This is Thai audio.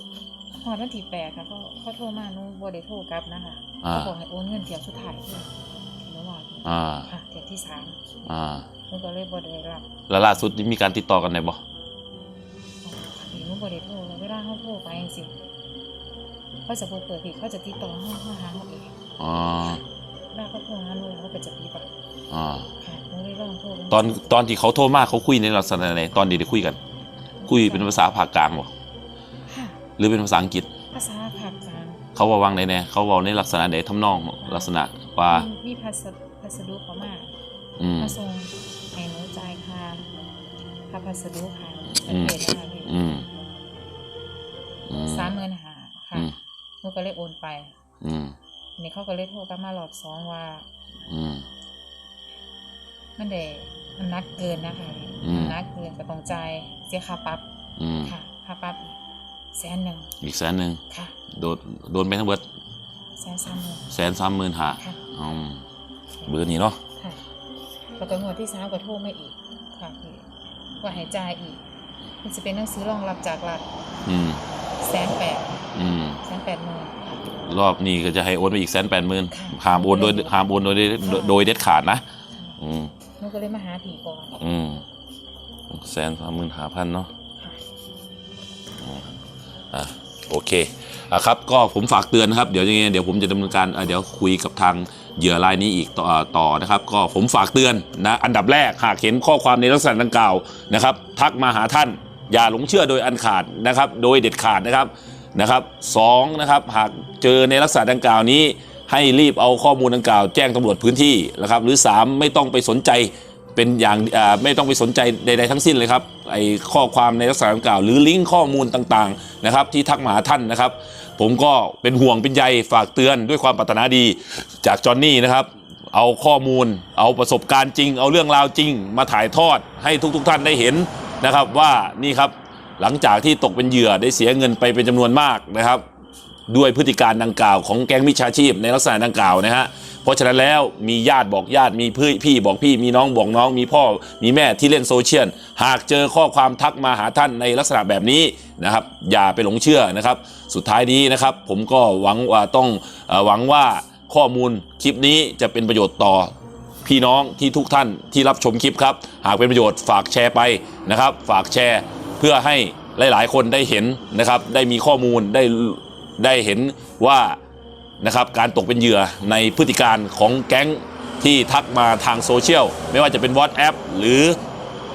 พอวันที่แปดค่ะเขาเขาโทรมาหนูบ่ได้โทรกลับนะคะอ่า เขาบอกให้โอนเงินเที่ยวสุดท้ายที่ที่เมื่อวานอ่า ค่ะเที่ยวที่สามอ่า หนูก็เลยบ่ได้รับแล้วล่าสุดนี่มีการติดต่อกันไหนบ่อ๋อค่ะหนูบ่ได้โทรแล้วเวลาเขาโทรไปจังซี่เขาจะบ่เปิดผิดเขาจะติดต่อเฮาเฮาหาเขาเองอ่า เวลาเขาโทรหาหนูเขาก็จะปิดอะอ่าค่ะหนูเลยลองโทรไปตอนตอนที่เขาโทรมาเขาคุยในลักษณะไหนตอนที่ได้คุยกัน คุยเป็นภาษาภาคกลางบ่ค่ะหรือเป็นภาษาอังกฤษ ภาษาภาคกลางเขาว่าวางไหนแน่เขาเว่าในลักษณะไหนทำนองลักษณะว่ามีมีพัสดุพัสดุเขามาอืม มาส่งให้หนูจ่ายค่าค่าพัสดุค่ะอืมเสร็จแล้วค่ะพี่อืมอืม สามหมื่นหาค่ะอืม หนูก็เลยโอนไปอืมที นี้เขาก็เลยโทรกลับมารอบสองว่า อืมมันเดมันนักเกินนะคะอืมมันนักเกินก็ต้องจ่ายเสียค่าปรับอืมค่ะค่าปรับอีกแสนหนึ่งอีกแสนหนึ่งค่ะโดนโดนไปทั้งเบิดแสนสามหมื่นแสนสามหมื่นหาค่ะอืมเบอร์นี้เนาะค่ะแล้วก็งวดที่สามก็โทรมาอีกค่ะพี่ว่าให้จ่ายอีก มันจะเป็นหนังสือรองรับจากรัฐอืมแสนแปด อืมแสนแปดหมื่น รอบนี้ก็จะให้โอนไปอีกแสนแปดหมื่นค่ะห้ามโอนโดยห้ามโอนโดยโดยเด็ดขาดนะ อืมหนูก็เลยมาหาผีก่อนอืมแสนสามหมื่นหาพันเนาะ ค่ะ อะโอเคอะครับก็ผมฝากเตือนนะครับเดี๋ยวยังไงเดี๋ยวผมจะดำเนินการอะเดี๋ยวคุยกับทางเหยื่อรายนี้อีกต่ออ่าต่อนะครับ ก็ผมฝากเตือนนะอันดับแรกหากเห็นข้อความในลักษณะดังกล่าวนะครับ ทักมาหาท่านอย่าหลงเชื่อโดยอันขาดนะครับ โดยเด็ดขาดนะครับ นะครับสองนะครับหากเจอในลักษณะดังกล่าวนี้ ให้รีบเอาข้อมูลดังกล่าว แจ้งตำรวจพื้นที่นะครับหรือ 3 ไม่ต้องไปสนใจเป็นอย่างไม่ต้องไปสนใจใดๆทั้งสิ้นเลยครับไอ้ข้อความในลักษณะดังกล่าว หรือลิงก์ข้อมูลต่างๆนะครับที่ทักมาหาท่านนะครับ ผมก็เป็นห่วงเป็นใยฝากเตือนด้วยความปรารถนาดีจากจอห์นนี่นะครับเอาข้อมูล เอาประสบการณ์จริง เอาเรื่องราวจริง มาถ่ายทอดให้ทุกๆท่านได้เห็นนะครับว่านี่ครับ หลังจากที่ตกเป็นเหยื่อได้เสียเงินไปเป็นจำนวนมากนะครับ ด้วยพฤติการดังกล่าวของแก๊งมิจฉาชีพในลักษณะดังกล่าวนะฮะเพราะฉะนั้นแล้วมีญาติบอกญาติมีพี่พี่บอกพี่มีน้องบอกน้อง มีพ่อมีแม่ที่เล่นโซเชียลหากเจอข้อความทักมาหาท่านในลักษณะแบบนี้นะครับ อย่าไปหลงเชื่อนะครับ สุดท้ายนี้นะครับ ผมก็หวังว่าต้องหวังว่าข้อมูลคลิปนี้จะเป็นประโยชน์ต่อพี่น้องที่ทุกท่านที่รับชมคลิปครับ หากเป็นประโยชน์ฝากแชร์ไปนะครับ ฝากแชร์ เพื่อให้หลาย ๆ คนได้เห็นนะครับ ได้มีข้อมูลได้ได้เห็นว่านะครับการตกเป็นเหยื่อในพฤติการของแก๊งที่ทักมาทางโซเชียลไม่ว่าจะเป็น WhatsApp หรือ